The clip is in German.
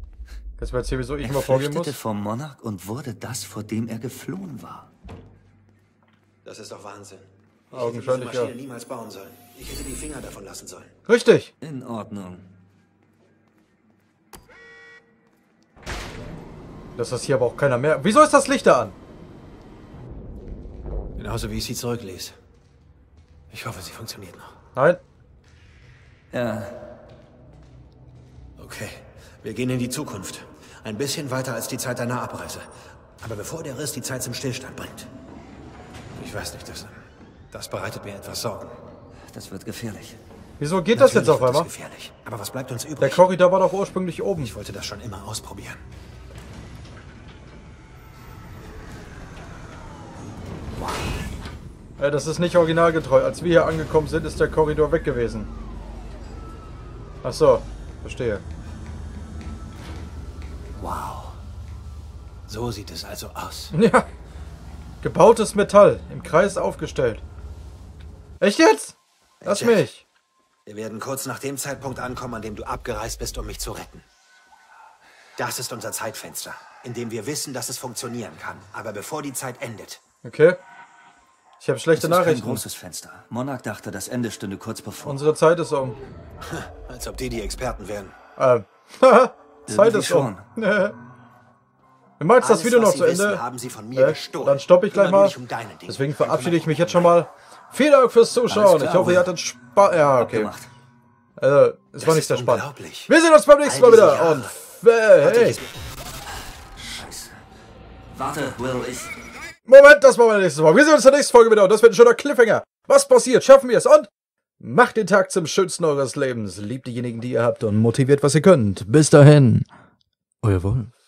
Das war jetzt hier, wieso ich Er mal vorgehen flüchtete muss. vom Monarch und wurde das, vor dem er geflohen war. Das ist doch Wahnsinn. Ich hätte diese ja. Maschine niemals bauen sollen. Ich hätte die Finger davon lassen sollen. Richtig. In Ordnung. Das ist hier aber auch keiner mehr. Wieso ist das Licht da an? Genauso wie ich sie zurückließ. Ich hoffe, sie funktioniert noch. Nein. Ja, Okay, wir gehen in die Zukunft. Ein bisschen weiter als die Zeit deiner Abreise. Aber bevor der Riss die Zeit zum Stillstand bringt. Ich weiß nicht, das, das bereitet mir etwas Sorgen. das wird gefährlich. Wieso geht das jetzt Natürlich auf einmal? gefährlich. Aber was bleibt uns Der übrig? Korridor war doch ursprünglich oben. Ich wollte das schon immer ausprobieren. Das ist nicht originalgetreu. Als wir hier angekommen sind, ist der Korridor weg gewesen. Ach so, verstehe. Wow. So sieht es also aus. Ja. Gebautes Metall, im Kreis aufgestellt. Echt jetzt? Lass Jack. mich. Wir werden kurz nach dem Zeitpunkt ankommen, an dem du abgereist bist, um mich zu retten. Das ist unser Zeitfenster, in dem wir wissen, dass es funktionieren kann. Aber bevor die Zeit endet, Okay. Ich habe schlechte Es ist kein Nachrichten. großes Fenster. Monarch dachte, das Ende stünde kurz bevor. Unsere Zeit ist um. Als ob die die Experten wären. Ähm. Zeit ist um. Wir machen jetzt das Video noch zu wissen, Ende. haben Sie von mir Äh, gestohlen. dann stoppe ich gleich mal. um. Deswegen verabschiede ich mich jetzt schon mal. Vielen Dank fürs Zuschauen. Klar, Ich hoffe, ihr hattet Spaß. Ja, okay. Gemacht. Also, es Das war nicht sehr spannend. Wir sehen uns beim nächsten Mal wieder. Und äh, hey, Scheiße. Warte, Will, ich... Moment, das machen wir nächstes Mal. Wir sehen uns in der nächsten Folge wieder. Und das wird ein schöner Cliffhanger. Was passiert? Schaffen wir es? Und macht den Tag zum schönsten eures Lebens. Liebt diejenigen, die ihr habt und motiviert, was ihr könnt. Bis dahin. Euer Wolf.